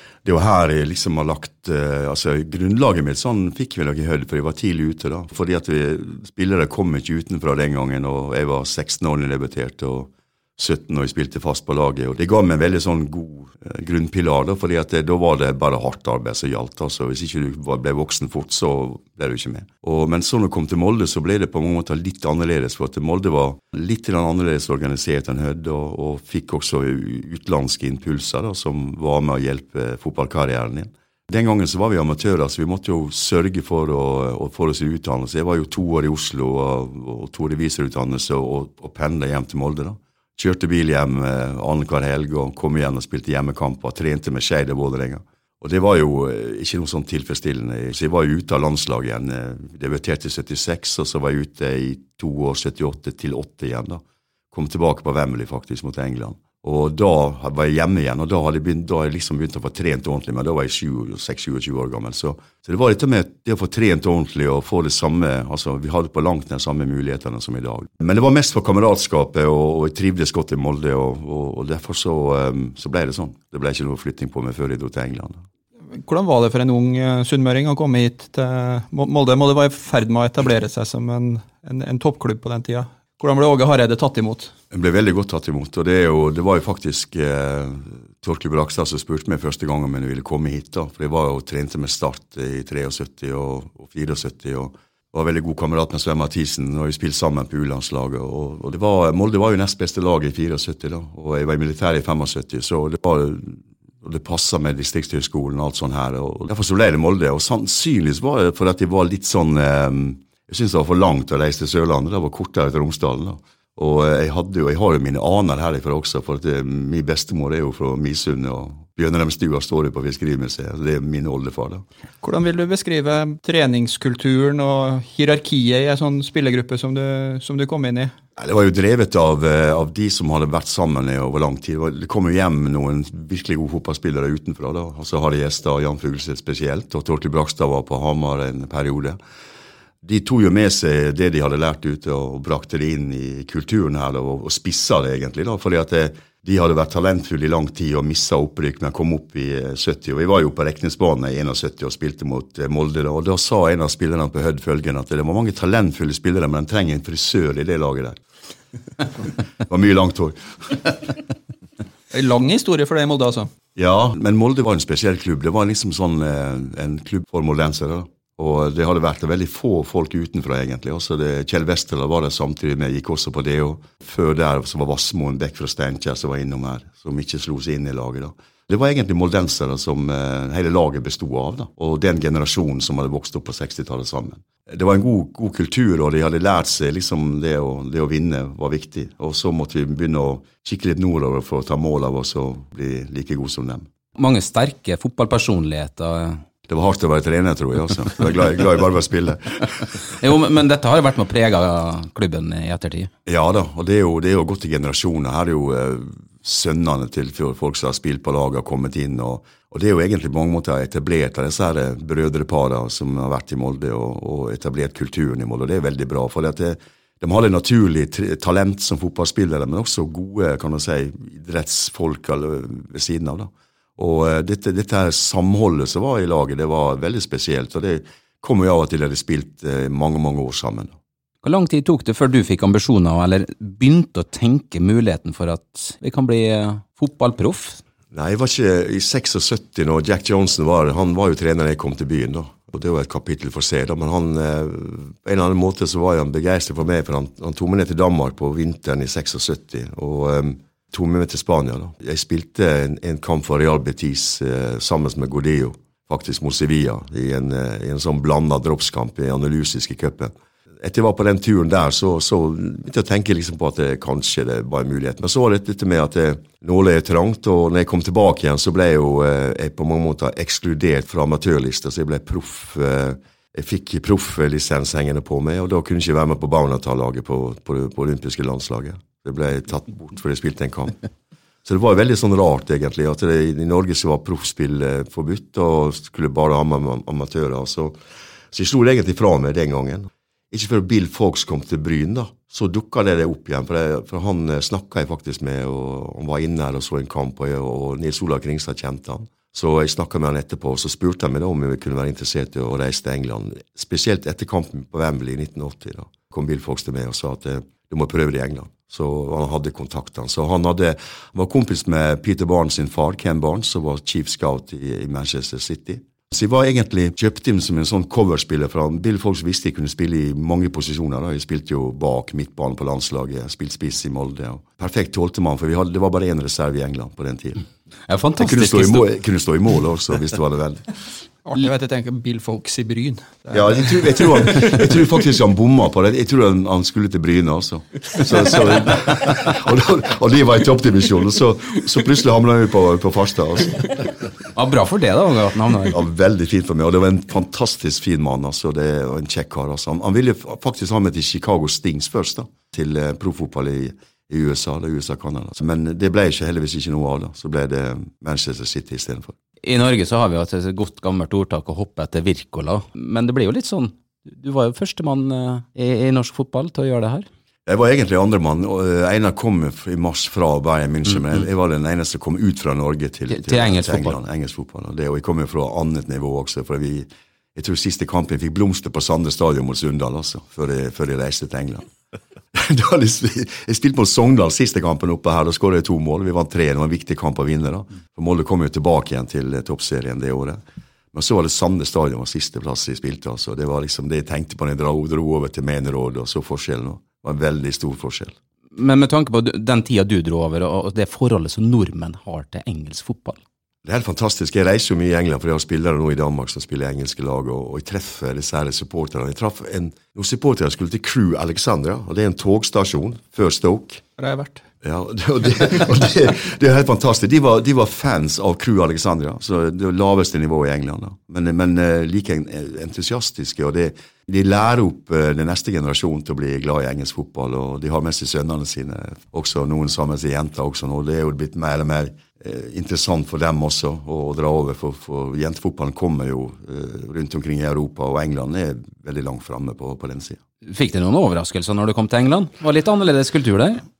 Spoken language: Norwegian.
Det er jo her jeg liksom har lagt uh, altså Grunnlaget mitt sånn fikk vi nok i Hødd, for jeg var tidlig ute. da. Fordi at vi, spillere kom ikke utenfra den gangen, og jeg var 16 år da jeg debuterte. og 17 når jeg spilte fast på laget. og Det ga meg en veldig sånn god eh, grunnpilar, fordi at det, da var det bare hardt arbeid som gjaldt. altså Hvis ikke du ble voksen fort, så ble du ikke med. Og, men så når jeg kom til Molde, så ble det på mange måter litt annerledes. For at Molde var litt annerledes organisert enn Hødd, og, og, fikk også utenlandske impulser da, som var med å hjelpe fotballkarrieren din. Den gangen så var vi amatører, så vi måtte jo sørge for å, å få oss utdannelse. Jeg var jo to år i Oslo og, og to revisorutdannelse og, og pendla hjem til Molde. da. Kjørte bil hjem eh, annenhver helg og kom igjen og spilte hjemmekamper. Trente med Skeid og Vålerenga. Og det var jo eh, ikke noe sånn tilfredsstillende. Så jeg var jo ute av landslaget igjen. Eh, debuterte i 76, og så var jeg ute i to år, 78 til 80 igjen. da. Kom tilbake på Wembley faktisk mot England. Og da var jeg hjemme igjen, og da hadde jeg, begynt, da hadde jeg liksom begynt å få trent ordentlig. Men da var jeg 26-27 år gammel. Så, så, det var dette med det å få trent ordentlig og få det samme altså Vi hadde på langt nær samme mulighetene som i dag. Men det var mest for kameratskapet, og, og jeg trivdes godt i Molde. Og, og, og derfor så, um, så, ble det sånn. Det ble ikke noe flytting på meg før jeg dro til England. Hvordan var det for en ung uh, sunnmøring å komme hit til Molde? Molde var i ferd med å etablere seg som en, en, en toppklubb på den tida. Hvordan ble Åge Hareide tatt imot? Jeg ble veldig godt tatt imot. og Det, jo, det var jo faktisk eh, Torkel Brakstad som spurte meg første gang om jeg ville komme hit. da, for Jeg var jo trente med Start i 73 og, og 74. og var veldig god kamerat med Svein Mathisen, og vi spilte sammen på U-landslaget. og, og Molde var jo nest beste lag i 74, da, og jeg var i militæret i 75. så det var og det passa med distriktshøgskolen og alt sånt her. og Derfor så ble det Molde. Og sannsynligvis var det fordi at de var litt sånn eh, Jeg syntes det var for langt å reise til Sørlandet. Det var kortere til Romsdalen. da. Og eh, jeg, jo, jeg har jo mine aner herifra også, for det, min bestemor er jo fra Misund. og Bjørneremstua står jo på Fiskerimuseet. Det er min oldefar. da. Hvordan vil du beskrive treningskulturen og hierarkiet i en sånn spillergruppe som du, som du kom inn i? Det var jo drevet av, eh, av de som hadde vært sammen i over lang tid. Det kom jo hjem noen virkelig gode fotballspillere utenfra. da. Og så har de gjester, Jan Fugleseth spesielt, og Torkel Brakstad var på Hamar en periode. De tok jo med seg det de hadde lært ute, og brakte det inn i kulturen her, og, og spissa det egentlig. da, fordi at det, de hadde vært talentfulle i lang tid og missa opprykk, men kom opp i eh, 70. og Vi var jo på Reknesbanen i 71 og spilte mot eh, Molde. da, og Da sa en av spillerne på Hødd følgende at det var mange talentfulle spillere, men de trenger en frisør i det laget der. Det var mye langt hår. En lang historie for deg i Molde, altså. Ja, men Molde var en spesiell klubb. Det var liksom sånn eh, en klubb for moldensere. da. Og det hadde vært veldig få folk utenfra, egentlig. Også det, Kjell Westerdal var der samtidig med, gikk også på det. Og før der så var Vassmoen Bekk fra Steinkjer som var innom her, som ikke slo seg inn i laget. da. Det var egentlig moldensere som eh, hele laget bestod av, da. og den generasjonen som hadde vokst opp på 60-tallet sammen. Det var en god, god kultur, og de hadde lært seg liksom det å, det å vinne var viktig. Og så måtte vi begynne å kikke litt nordover for å ta mål av oss og bli like gode som dem. Mange sterke fotballpersonligheter. Det var hardt å være trener, tror jeg. også. Jeg er glad, glad i bare å spille. Jo, men- men dette har jo vært med å prege klubben i ettertid. Ja da, og det er jo, det er jo gått i generasjoner. Her er jo eh, sønnene til folk som har spilt på laget, har kommet inn. Og, og det er jo egentlig på mange måter etablert av disse brødreparene som har vært i Molde, og, og etablert kulturen i Molde. Og det er veldig bra. for det, de hadde naturlig t- talent som fotballspillere, men også gode kan man si, idrettsfolk ved siden av. da. Og eh, dette, dette samholdet som var i laget, det var veldig spesielt. Og det kom jo av at de hadde spilt eh, mange, mange år sammen. Hvor lang tid tok det før du fikk ambisjoner, eller begynte å tenke muligheten for at vi kan bli eh, fotballproff? Nei, jeg var ikke i 76 når Jack Johnson var Han var jo trener da jeg kom til byen, da. Og det var et kapittel for seg, da. Men han, på en eller annen måte så var han begeistret for meg, for han, han tok meg ned til Danmark på vinteren i 76. Og eh, tok meg med til Spania, da. Jeg spilte en, en kamp for Real Betis eh, sammen med Godeo, faktisk mot Sevilla, i en, eh, en sånn blanda dropskamp i analysiske cupen etter jeg var på den turen der, så, så begynte jeg å tenke liksom på at det, kanskje det var en mulighet. Men så var det dette med at det, nåløyet trangt, og når jeg kom tilbake igjen, så ble jeg jo eh, jeg på mange måter ekskludert fra amatørlista, så jeg ble proff. eh, Jeg fikk profflisens hengende på meg, og da kunne jeg ikke være med på Baunata-laget på, på, det- olympiske landslaget. Det ble tatt bort fordi jeg spilte en kamp. Så det var veldig sånn rart, egentlig, at det, i Norge så var proffspill eh, forbudt, og skulle bare ha med am- amatører. Så, så jeg slo egentlig fra meg den gangen. Ikke før Bill Fox kom til Bryn, da, så dukka det opp igjen. For, det, for han eh, snakka jeg faktisk med, og han var inne her og så en kamp, og, jeg, og Nils Olav Kringstad kjente han. Så jeg snakka med han etterpå, og så spurte han meg da om jeg kunne være interessert i å reise til England. Spesielt etter kampen på Wembley i 1980. da kom Bill Fox til meg og sa at eh, du må prøve det i England. Så han hadde kontaktene. Så han, hadde, han var kompis med Peter Barnes sin far, Ken Barnes, som var chief scout i, i Manchester City. Så jeg var egentlig kjøpt inn som en sånn coverspiller. fra Bill Folks visste jeg kunne spille i mange posisjoner. da. Jeg spilte jo bak midtbanen på landslaget, spilte spiss i Molde. og Perfekt tolvtemann, for vi hadde, det var bare én reserve i England på den tiden. Ja, Jeg kunne fantastisk stå i mål, kunne stå i mål også, hvis det var nødvendig. Artig vet jeg tenker Bill Folks i Bryn. Ja, jeg tror, jeg, tror han, jeg tror faktisk han bomma på det. Jeg tror han, han skulle til Bryne, også. Så, så, og, da- og de var i toppdivisjon, og så, så plutselig havna vi på, på Farstad. Altså. Ja, bra for det, da, at han. Ja, veldig fint for meg, og det var en fantastisk fin mann. altså, det og en kjekk kar. altså. Han, han ville faktisk ha meg til Chicago Stings først, da, til uh, proffotball i, i USA. det er USA-Canada. Men det ble ikke, heldigvis ikke noe av. da. Så ble det Manchester City istedenfor. I Norge så har vi jo et godt gammelt ordtak å hoppe etter Wirkola, men det blir jo litt sånn Du var jo førstemann eh, i, i norsk fotball til å gjøre det her. Jeg var egentlig andremann. eh, Einar kom i mars fra Bayern München, men jeg var den eneste som kom ut fra Norge til, Til- til engelsk England. Engelsk fotball. Og, det, og jeg kom jo fra annet nivå også. for vi, Jeg tror siste kampen fikk blomster på Sande stadion mot Sunndal, altså, før jeg, før jeg reiste til England. Da, jeg spilte mot Sogndal siste kampen oppe her, da skåret jeg to mål. Vi vant tre, det var en viktig kamp å vinne. da. For Molde kom jo tilbake igjen til eh, toppserien det året. Men så var det Sande stadion var siste plass jeg spilte. altså. Det var liksom det jeg tenkte på når jeg dro, dro over til Meneråd, og så forskjellen. Det var en veldig stor forskjell. Men med tanke på den tida du dro over, og det forholdet som nordmenn har til engelsk fotball, Det er helt fantastisk. Jeg reiser jo mye i England, for jeg har spillere nå i Danmark som spiller i engelske lag, og, og jeg treffer disse her supporterne. Jeg traff en, noen jeg skulle til Crew Alexandra, og det er en togstasjon før Stoke. Der har jeg vært. Ja, og det, og det, det, det er helt fantastisk. De var, de var fans av Crew Alexandria, så det laveste nivået i England. Da. Men, men eh, like entusiastiske, og det, de lærer opp eh, den neste generasjonen til å bli glad i engelsk fotball. og De har med seg sønnene sine, også noen sammen med jenter også nå. Det er jo blitt mer og mer eh, interessant for dem også å dra over, for, for jentefotballen kommer jo eh, rundt omkring i Europa, og England er veldig langt framme på, på den sida. Fikk du noen overraskelser når du kom til England? Var det litt annerledes kultur der?